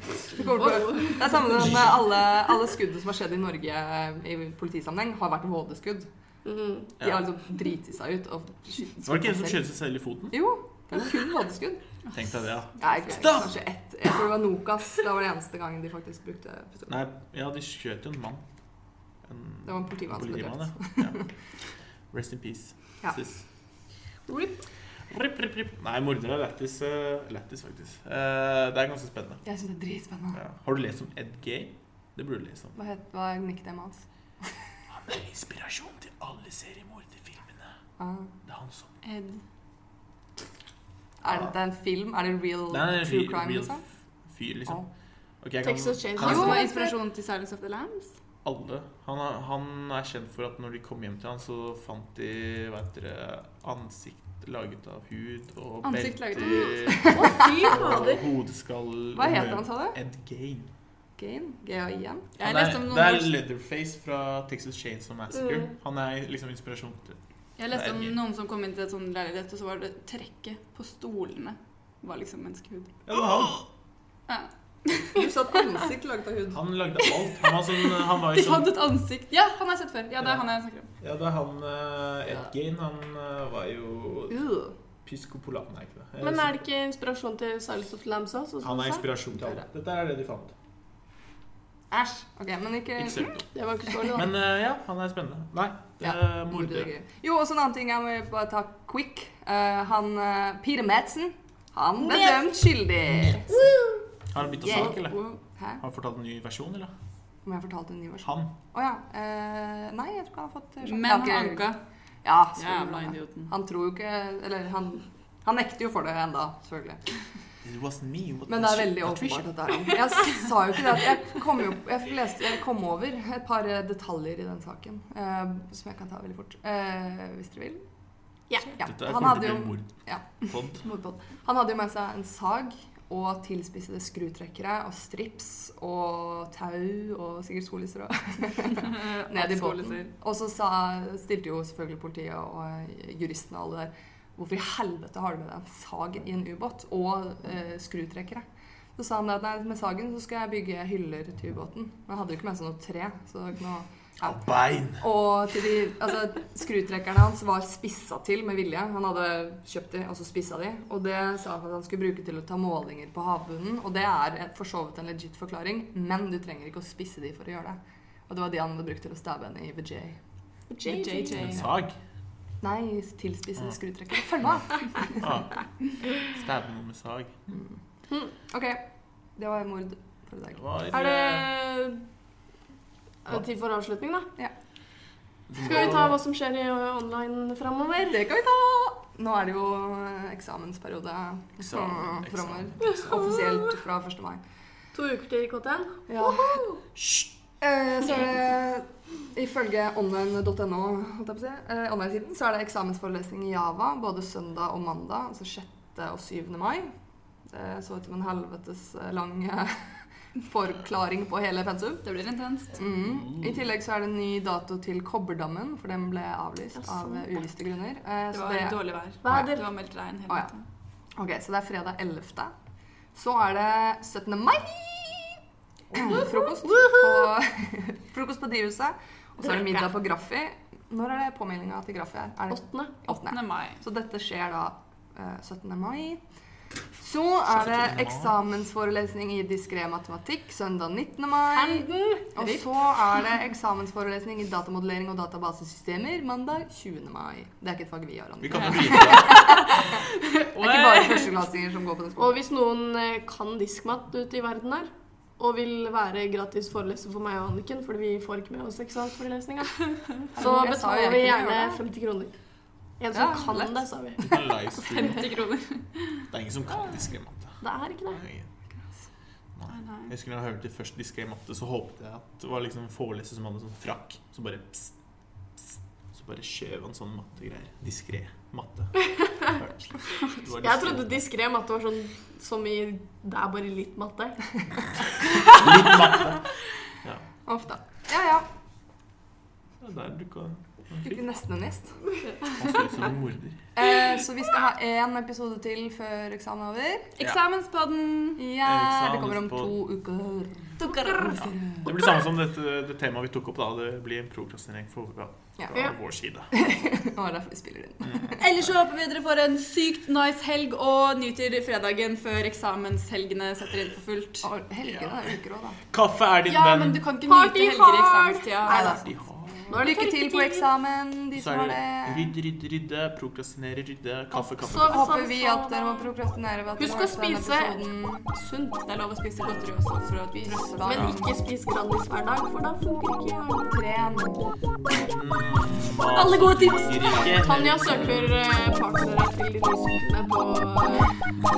Du kommer til å- Det er samme med alle, alle skuddene som har skjedd i Norge eh, i politisammenheng, har vært vådeskudd. Mhm. De Ja. har liksom driti seg ut og skutt Var det ikke en som seg skjøt seg selv i foten? Jo, det var kun vådeskudd. Tenk deg det, ja. Nei, ikke- Stopp! kanskje ett. Jeg tror det var Nokas. Det var det eneste gangen de faktisk brukte pistol. Nei, ja, de skjøt jo en mann. En Det var en politimann som ble politimann, drept. ja. ja. Rest in peace. Ja. Sis. Rip. Rip, rip, rip. Nei, mordere er lættis, eh, lættis faktisk. Eh, det er ganske spennende. Jeg syns det er dritspennende. Ja. Har du lest om Ed Gay? Det burde du lese om. Hva het hva er nicknamet hans? Han er inspirasjon til alle seriemorderfilmene. Ah. Det er han som Ed. Er dette en film? Er det real Ah. Det er en true re- crime, real liksom? fyr, liksom. Ah. Ok, jeg Texas kan, kan Chainsaw. jeg Han Jo, som er jeg tror- inspirasjonen til Silence of the Lambs. Alle. Han er, han er kjent for at når de kom hjem til han, så fant de hva heter det, ansikt laget av hud og Ansikt laget av belter Å, fy og fader. hodeskall. Hva heter han, sa du? Ed Gain. Gain? G-A-I-N? Jeg Han er, leste om det noen, er norsk- Leatherface fra Texas Chainsaw Massacre. Mm. Han er liksom inspirasjon til jeg leste om Nei. noen som kom inn til et sånn leilighet, og så var det trekket på stolene var liksom menneskehud. Ja, det var han. Ja. Du sa et ansikt laget av hud. Han lagde alt. Han var sånn Han var De jo sånn hadde et ansikt. Ja, han har jeg sett før. Ja, det er han jeg snakker om. Ja, det er han eh, Ed Gain. Han eh, var jo Uh. pyskopolat, nei, ikke det. Eh, Men er det ikke inspirasjon til Silence of the Lambs også? som Han du er sa? inspirasjon til alle. Dette er det de fant. Æsj. Ok, men ikke, Ikke søk opp. Det var ikke så dårlig, da. Men eh, ja, han er spennende. Nei, eh, det Ja, er Mordere. mordere. Jo, og så en annen ting jeg må bare ta quick. Eh, han eh, Peter Madsen, han ble dømt skyldig. Har han bytta Yeah. sak, eller? Hæ? Har han fortalt en ny versjon, eller? Om jeg fortalte en ny versjon? Han. Å ja. eh, nei, jeg tror ikke han har fått eh, sjansen. Men Jeg har han ikke- anka. Ja, Jævla selvfølgelig. idioten. Han tror jo ikke Eller han, han nekter jo for det enda, selvfølgelig. It wasn't me. what Men det was er veldig she- åpenbart at det er han. Jeg sa jo ikke det. at Jeg kom, jo, jeg leste, jeg kom over et par eh, detaljer i den saken eh, som jeg kan ta veldig fort. Eh, hvis dere vil. Ja. ja. Dette er Han hadde jo mord. ja. Pod. Mordbånd. Han hadde jo med seg en sag og tilspissede skrutrekkere og strips og tau og sikkert solisser òg. Ned i båten. Og så sa, stilte jo selvfølgelig politiet og juristene og alle der Hvorfor i helvete har du med deg en sag i en ubåt og eh, skrutrekkere? Så sa han det at nei, med sagen så skal jeg bygge hyller til ubåten. Men jeg hadde jo ikke med seg noe tre. så det var ikke noe... Ja. Bein. Og til de, altså, skrutrekkerne hans var spissa til med vilje. Han hadde kjøpt de, og så spissa de. Og det sa han at han skulle bruke til å ta målinger på havbunnen. Og det er en- for så vidt en legit forklaring, men du trenger ikke å spisse de for å gjøre det. Og det var de han hadde brukt til å stabbe henne i Vijay. JJ. En sag. Nei, tilspissede skrutrekkere. Følg med! Ah. Stabbe noen med sag. Mm. Ok, det var mord for i Det dag. var eh, Er det Er det tid for avslutning, da? Skal vi ta hva som skjer i ø, online framover? Det kan vi ta! Nå er det jo eh, eksamensperiode Eksamen, Mm, eksamen, framover. offisielt fra 1. mai. To uker til KTN. Ja. Eh, Så er det ifølge online.no, holdt jeg på å si, eh, online-siden, så er det eksamensforelesning i Java både søndag og mandag, altså 6. og 7. mai. Det så ut som en helvetes eh, lang eh, forklaring på hele pensum. Det blir intenst. Mm. I tillegg så er det en ny dato til Kobberdammen, for den ble avlyst Ja, av sånn. eh, uvisste grunner. Eh, Det så var det- dårlig vær. Væder. Det var meldt regn hele Å, ja. natta. Ok, så det er fredag 11. Så er det 17. mai. Frokost på, frokost på Drivhuset. Og så er det middag på Graffi. Når er det påmeldinga til Graffi her? Er det Åttende. 8. 8. mai. Så dette skjer da eh, 17. mai. Så er 17. mai. det eksamensforelesning i diskré matematikk søndag 19. mai. Handen. Og så er det eksamensforelesning i datamodellering og databasesystemer mandag 20. mai. Det er ikke et fag vi har. Vi Anders. kan jo bidra. Det er ikke bare førsteklassinger som går på den skolen. Og hvis noen eh, kan diskmat ute i verden her, og vil være gratis foreleser for meg og Anniken, fordi vi får ikke med oss eksamensforelesninga, så Jeg sa jo betaler jeg vi kunne gjerne gjøre det. 50 kroner. En som Ja, kan lett. det, sa vi. Vi kan livestream. 50 kroner. Det er ingen som kan diskré matte. Det er ikke det. Nei. Jeg husker da jeg hørte først diskré matte, så håpet jeg at det var liksom en foreleser som hadde sånn frakk. Så bare pst, Så bare skjøv han sånn mattegreier. Diskré matte. Jeg trodde diskré matte var sånn som i Det er bare litt matte. Mm. Litt matte. Ofte. Ja, ja. Ja, Der dukka Fikk vi nesten en gjest. Han ser ut som en morder. Eh, så vi skal ha én episode til før eksamen er over. Eksamenspodden. Ja, det kommer om Eksamen to uker. Det blir samme som dette, det temaet vi tok opp da. Det blir en prokrastinering for- fra, fra Ja. vår side. Mm. Det var derfor vi spiller inn. Ellers så håper vi dere får en sykt nice helg og nyter fredagen før eksamenshelgene setter inn for fullt. Og Helgene er uker òg, da. Kaffe er din Ja, men venn. du kan ikke Party nyte helger i hard! Nei da. eksamenstida. De har Lykke til på eksamen, de Så som er har det det. rydd, rydd, rydde, prokrastinere, rydde, kaffe, kaffe. Så- kaffe. Håper vi at dere må prokrastinere. ved at dere Husk å hørte denne spise. episoden. Sunt. Det er lov å spise godteri også for å trøste deg. Men ikke spis Grandis hver dag, for da funker ikke hjernen. Tren. Alle gode tips. Ikke. Tanja søker eh, partnere til de nye sultne på eh,